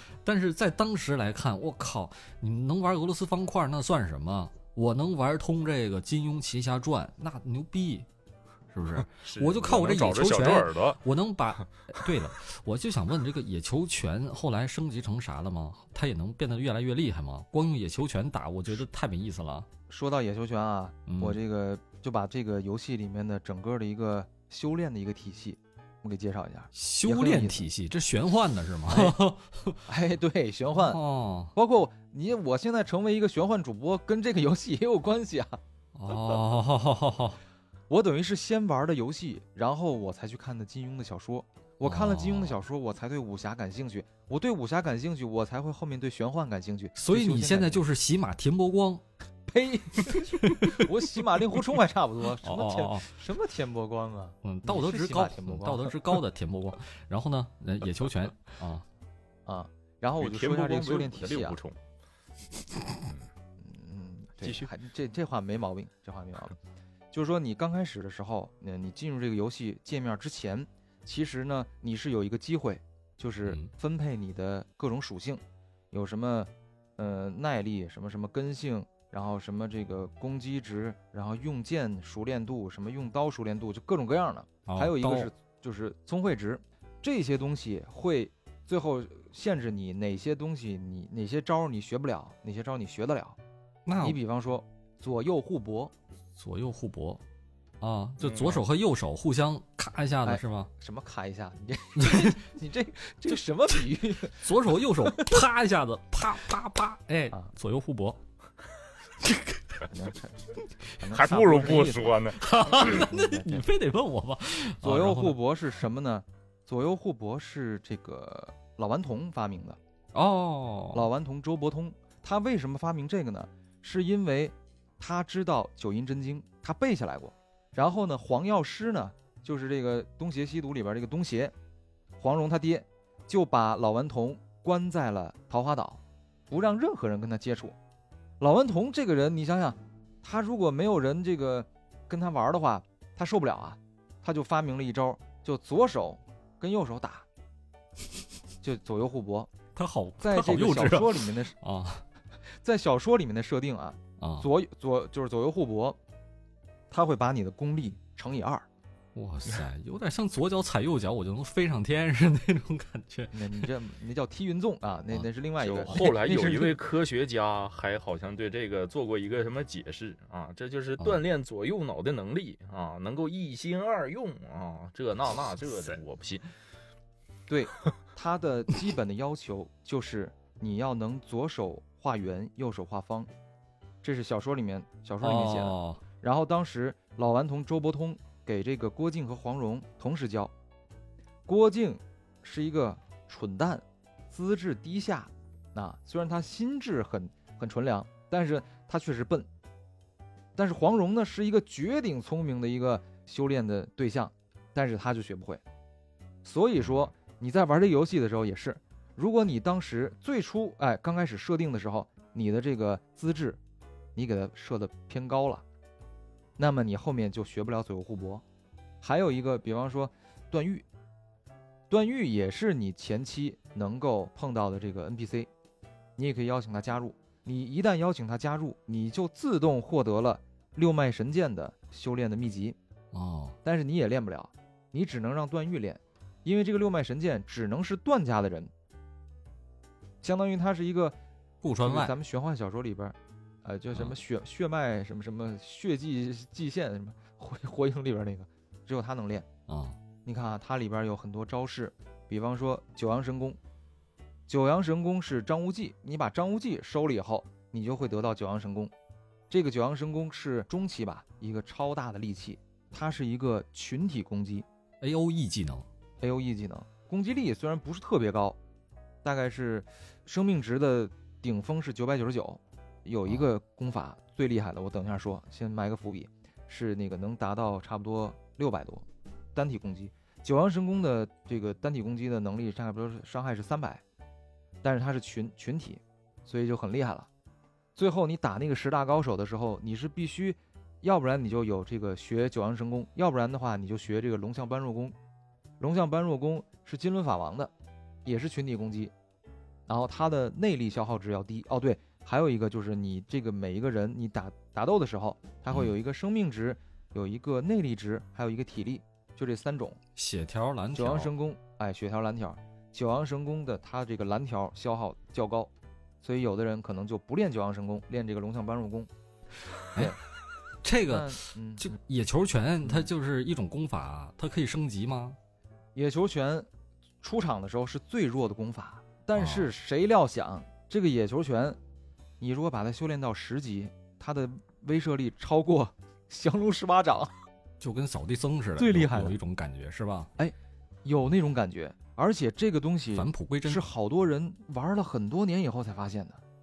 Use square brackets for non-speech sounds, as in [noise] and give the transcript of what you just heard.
但是在当时来看，我靠，你们能玩俄罗斯方块那算什么？我能玩通这个《金庸奇侠传》，那牛逼，是不是？是我就靠我这能找野着球小拳猪耳朵，我能 [laughs] 把。对了，我就想问，这个野球拳后来升级成啥了吗？它也能变得越来越厉害吗？光用野球拳打，我觉得太没意思了。说到野球拳啊，嗯我这个就把这个游戏里面的整个的一个修炼的一个体系，我给介绍一下。修炼体系，这玄幻的是吗？哎，对，玄幻，哦包括你，我现在成为一个玄幻主播，跟这个游戏也有关系啊。哦，我等于是先玩的游戏，然后我才去看的金庸的小说。我看了金庸的小说，我才对武侠感兴趣。我对武侠感兴趣，我才会后面对玄幻感兴趣。所以对修你仙现在感兴就是洗马田伯光。趣呸， [laughs] 我洗马令狐冲还差不多。什哦么哦天、哦，什么天波光啊？嗯，道德你是值高喜马田伯，光道德值高的田伯光。然后呢，呃野球拳啊，啊，然后我与就田说一下伯这个光修为炼伍体的系六啊不。冲，嗯，继对续还这这话没毛病，这话没毛 [laughs] 病。就是说，你刚开始的时候，呃，你进入这个游戏界面之前，其实呢，你是有一个机会，就是嗯分配你的各种属性，有什么，呃，耐力，什么什么根性，然后什么这个攻击值，然后用剑熟练度，什么用刀熟练度，就各种各样的。哦还有一个刀是就是聪慧值，这些东西会最后限制你哪些东西你哪些招儿你学不了，哪些招儿你学得了。哦那你比方说左右互搏，左右互搏啊，就左手和右手互相咔一下子哎是吗？什么咔一下， [laughs] 你这你这这个什么比喻？左手右手啪一下子，啪啪啪，哎啊，左右互搏。可能差可能还差不如是不这意思说呢。对对你对非得问我吧？ [laughs] 左啊右哦然后呢互搏是什么呢？左右互搏是这个老顽童发明的，哦，老顽童周伯通，他为什么发明这个呢？是因为他知道九阴真经，他背下来过。然后呢，黄药师呢，就是这个东邪西毒里边这个东邪，黄蓉他爹就把老顽童关在了桃花岛，不让任何人跟他接触。老顽童这个人，你想想，他如果没有人这个跟他玩的话，他受不了啊，他就发明了一招，就左手跟右手打， [laughs] 就左右互搏。他好，在 [laughs] 他好这个幼小稚说里面的啊啊 [laughs] 在小说里面的设定啊，啊！左左就是左右互搏，它会把你的功力乘以二。哇塞，有点像左脚踩右脚，我就能飞上天是那种感觉。那你这那叫踢云纵啊，那啊那是另外一就个。 [laughs] 后 [laughs] 来那有是一位科学家还好像对这个做过一个什么解释啊，这就是啊锻炼左右脑的能力啊，能够一心二用啊，这那那这的我不信。对它的基本的要求就是你要能左手画圆，右手画方，这是小说里面小说里面写的。哦，然后当时老顽童周伯通给这个郭靖和黄蓉同时教，郭靖是一个蠢蛋，资质低下，啊，虽然他心智很很纯良，但是他确实笨。但是黄蓉呢，是一个绝顶聪明的一个修炼的对象，但是他就学不会。所以说你在玩这个游戏的时候也是，如果你当时最初哎刚开始设定的时候，你的这个资质，你给它设的偏高了。那么你后面就学不了左右互搏。还有一个，比方说段誉，段誉也是你前期能够碰到的这个 NPC，你也可以邀请他加入。你一旦邀请他加入，你就自动获得了六脉神剑的修炼的秘籍，哦，但是你也练不了，你只能让段誉练，因为这个六脉神剑只能是段家的人，相当于它是一个顾川就是外咱们玄幻小说里边儿，呃，叫什啊么血、血脉什么什么血迹迹线什么火火影里边儿那个，只有他能练。啊，你看啊，它里边儿有很多招式，比方说九阳神功，九阳神功是张无忌，你把张无忌收了以后，你就会得到九阳神功。这个九阳神功是中期吧，一个超大的利器，它是一个群体攻击 A O E 技能 A O E 技能，攻击力虽然不是特别高，大概是生命值的顶峰是九百九十九。有一个功法最厉害的，我等一下说，先埋个伏笔，是那个能达到差不多六百多，单体攻击。九阳神功的这个单体攻击的能力差不多是伤害是三百，但是它是群群体，所以就很厉害了。最后你打那个十大高手的时候，你是必须，要不然你就有这个学九阳神功，要不然的话你就学这个龙象般若功。龙象般若功是金轮法王的，也是群体攻击，然后它的内力消耗值要低。哦，对，还有一个就是你这个每一个人你打打斗的时候，它会有一个生命值，有一个内力值，还有一个体力，就这三种。血条、蓝九条阳，神功，哎，血条蓝条，九阳神功的它这个蓝条消耗较高，所以有的人可能就不练九阳神功，练这个龙象般若功。这个但嗯，就野球拳，它就是一种功法，它可以升级吗？野球拳出场的时候是最弱的功法，但哦是谁料想这个野球拳，你如果把它修炼到十级，它的威慑力超过 [laughs] 降龙十八掌，就跟扫地僧似的，最厉有害的有一种感觉是吧？有那种感觉。而且这个东西返璞归真是，好多人玩了很多年以后才发现的，